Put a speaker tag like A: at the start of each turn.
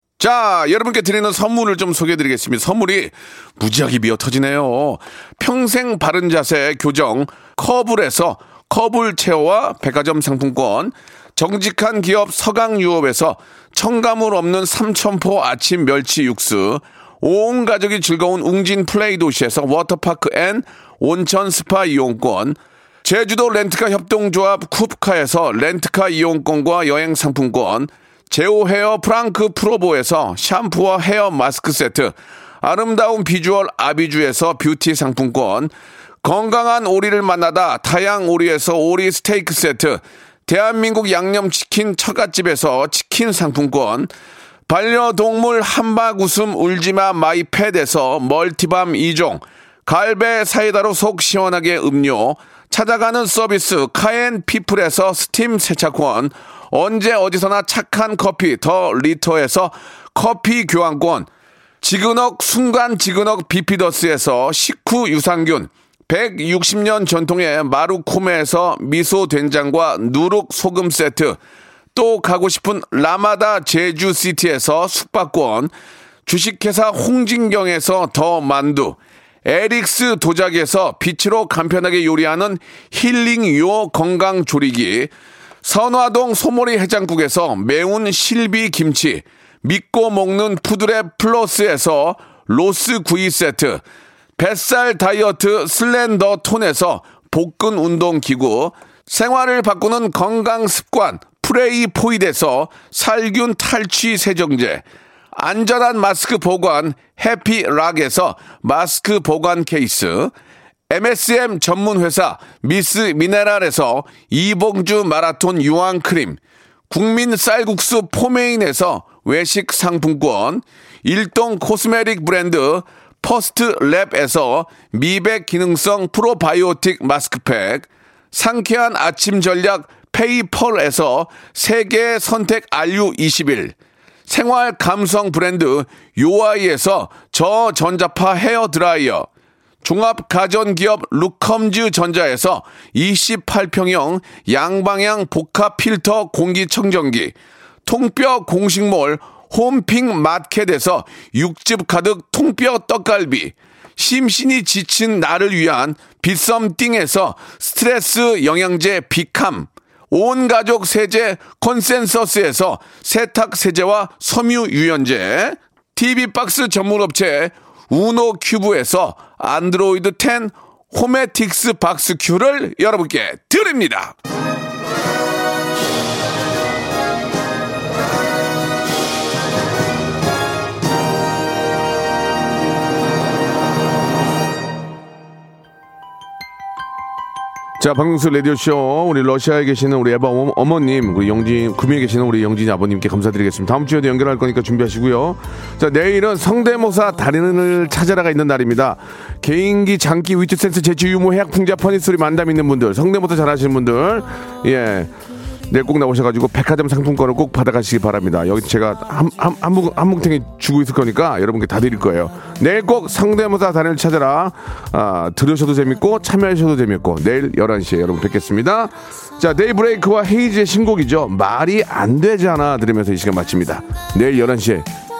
A: 자, 여러분께 드리는 선물을 좀 소개해 드리겠습니다. 선물이 무지하게 미어 터지네요. 평생 바른 자세 교정 커블에서 커블 체어와 백화점 상품권, 정직한 기업 서강유업에서 청가물 없는 삼천포 아침 멸치 육수, 온 가족이 즐거운 웅진 플레이 도시에서 워터파크 앤 온천 스파 이용권, 제주도 렌트카 협동조합 쿱카에서 렌트카 이용권과 여행 상품권, 제오 헤어 프랑크 프로보에서 샴푸와 헤어 마스크 세트, 아름다운 비주얼 아비주에서 뷰티 상품권, 건강한 오리를 만나다 타양 오리에서 오리 스테이크 세트, 대한민국 양념치킨 처갓집에서 치킨 상품권, 반려동물 한박 웃음 울지마 마이패드에서 멀티밤 2종, 갈배 사이다로 속 시원하게 음료, 찾아가는 서비스 카엔 피플에서 스팀 세차권, 언제 어디서나 착한 커피 더 리터에서 커피 교환권, 지그넉 순간 지그넉 비피더스에서 식후 유산균, 160년 전통의 마루코메에서 미소 된장과 누룩 소금 세트, 또 가고 싶은 라마다 제주시티에서 숙박권, 주식회사 홍진경에서 더 만두, 에릭스 도자기에서 빛으로 간편하게 요리하는 힐링 요 건강 조리기, 선화동 소머리 해장국에서 매운 실비 김치, 믿고 먹는 푸드랩 플러스에서 로스 구이 세트, 뱃살 다이어트 슬렌더 톤에서 복근 운동 기구, 생활을 바꾸는 건강 습관 프레이 포이드에서 살균 탈취 세정제, 안전한 마스크 보관 해피락에서 마스크 보관 케이스, MSM 전문 회사 미스 미네랄에서 이봉주 마라톤 유황 크림, 국민 쌀국수 포메인에서 외식 상품권, 일동 코스메릭 브랜드 퍼스트 랩에서 미백 기능성 프로바이오틱 마스크팩, 상쾌한 아침 전략 페이펄에서 세계 선택 알류 21, 생활 감성 브랜드 요아이에서 저전자파 헤어 드라이어, 종합 가전기업 루컴즈 전자에서 28평형 양방향 복합 필터 공기청정기, 통뼈 공식몰 홈핑 마켓에서 육즙 가득 통뼈 떡갈비 심신이 지친 나를 위한 빗썸띵에서 스트레스 영양제 비캄 온 가족 세제 컨센서스에서 세탁 세제와 섬유 유연제, TV 박스 전문 업체 우노 큐브에서 안드로이드 10 호메틱스 박스 큐를 여러분께 드립니다. 자, 박명수 라디오쇼, 우리 러시아에 계시는 우리 에바 어머- 어머님, 우리 영진, 구미에 계시는 우리 영진 아버님께 감사드리겠습니다. 다음 주에도 연결할 거니까 준비하시고요. 자, 내일은 성대모사 달인을 찾아라가 있는 날입니다. 개인기, 장기, 위트센스, 재치, 유모, 해학, 풍자, 퍼니스토리, 만담 있는 분들, 성대모사 잘하시는 분들, 예. 내일 꼭 나오셔가지고 백화점 상품권을 꼭 받아가시기 바랍니다. 여기 제가 한, 한, 한, 뭉, 한 뭉탱이 주고 있을 거니까 여러분께 다 드릴 거예요. 내일 꼭 성대모사 단을 찾아라. 아, 들으셔도 재밌고 참여하셔도 재밌고 내일 11시에 여러분 뵙겠습니다. 자, 데이브레이크와 헤이즈의 신곡이죠. 말이 안 되잖아 들으면서 이 시간 마칩니다. 내일 11시에